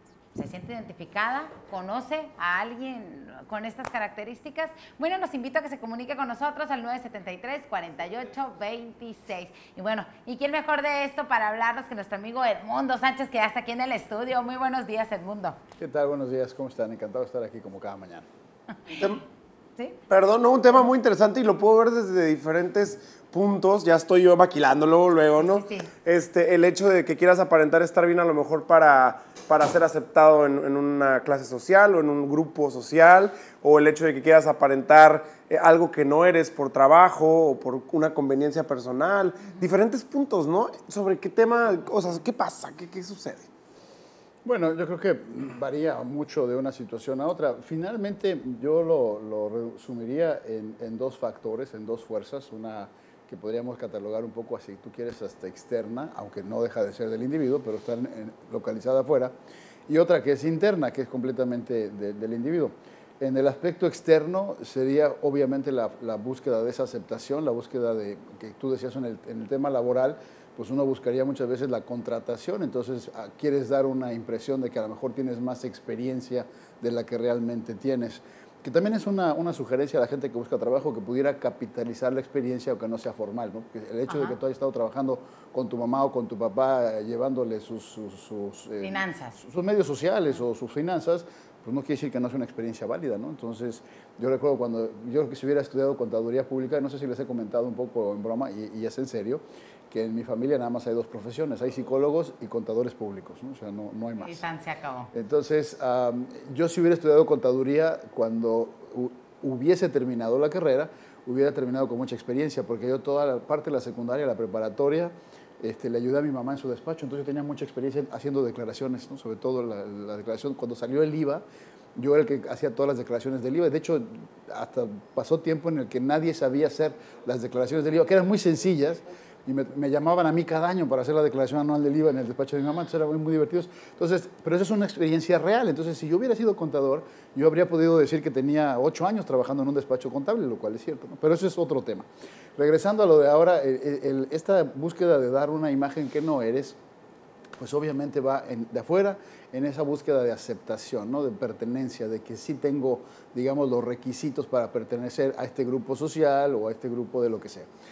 se siente identificada, conoce a alguien con estas características, bueno, los invito a que se comunique con nosotros al 973-4826. Y bueno, ¿y quién mejor de esto para hablarnos que nuestro amigo Edmundo Sánchez, que ya está aquí en el estudio? Muy buenos días, Edmundo. ¿Qué tal? Buenos días, ¿cómo están? Encantado de estar aquí como cada mañana. ¿Sí? Perdón, no, un tema muy interesante y lo puedo ver desde diferentes puntos, ya estoy yo maquilándolo luego, ¿no? Sí, Este, el hecho de que quieras aparentar estar bien a lo mejor para, para ser aceptado en, una clase social o en un grupo social, o el hecho de que quieras aparentar eh, algo que no eres por trabajo o por una conveniencia personal, diferentes puntos, ¿no? Sobre qué tema, o sea, ¿qué pasa? ¿Qué, qué sucede? Bueno, yo creo que varía mucho de una situación a otra. Finalmente, yo lo, resumiría en, en dos factores, en dos fuerzas. Una que podríamos catalogar un poco así, tú quieres hasta externa, aunque no deja de ser del individuo, pero está localizada afuera, y otra que es interna, que es completamente del individuo. En el aspecto externo sería obviamente la, búsqueda de esa aceptación, la búsqueda de, que tú decías en el, en el tema laboral, pues uno buscaría muchas veces la contratación, entonces ah, quieres dar una impresión de que a lo mejor tienes más experiencia de la que realmente tienes que también es una, una, sugerencia a la gente que busca trabajo que pudiera capitalizar la experiencia aunque no sea formal. ¿no? el hecho de que tú hayas estado trabajando con tu mamá o con tu papá, eh, llevándole sus, sus, eh, finanzas. sus medios sociales o sus finanzas, pues no quiere decir que no sea una experiencia válida. ¿no? Entonces, yo recuerdo cuando yo que si hubiera estudiado contaduría pública, no sé si les he comentado un poco en broma, y, y es en serio, que en mi familia nada más hay dos profesiones, hay psicólogos y contadores públicos, ¿no? o sea, no, no hay más. Y se acabó. Entonces, yo si hubiera estudiado contaduría cuando hubiese terminado la carrera, hubiera terminado con mucha experiencia, porque yo toda la parte de la secundaria, la preparatoria, este, le ayudé a mi mamá en su despacho, entonces yo tenía mucha experiencia haciendo declaraciones, ¿no? sobre todo la, la, declaración, cuando salió el IVA, yo era el que hacía todas las declaraciones del IVA, de hecho, hasta pasó tiempo en el que nadie sabía hacer las declaraciones del IVA, que eran muy sencillas, y me, llamaban a mí cada año para hacer la declaración anual del IVA en el despacho de mi mamá, entonces era muy, muy divertido. Entonces, pero eso es una experiencia real, entonces si yo hubiera sido contador, yo habría podido decir que tenía ocho años trabajando en un despacho contable, lo cual es cierto, pero eso es otro tema. Regresando a lo de ahora, esta búsqueda de dar una imagen que no eres, pues obviamente va de afuera en esa búsqueda de aceptación, ¿no? de pertenencia, de que sí tengo, digamos, los requisitos para pertenecer a este grupo social o a este grupo de lo que sea.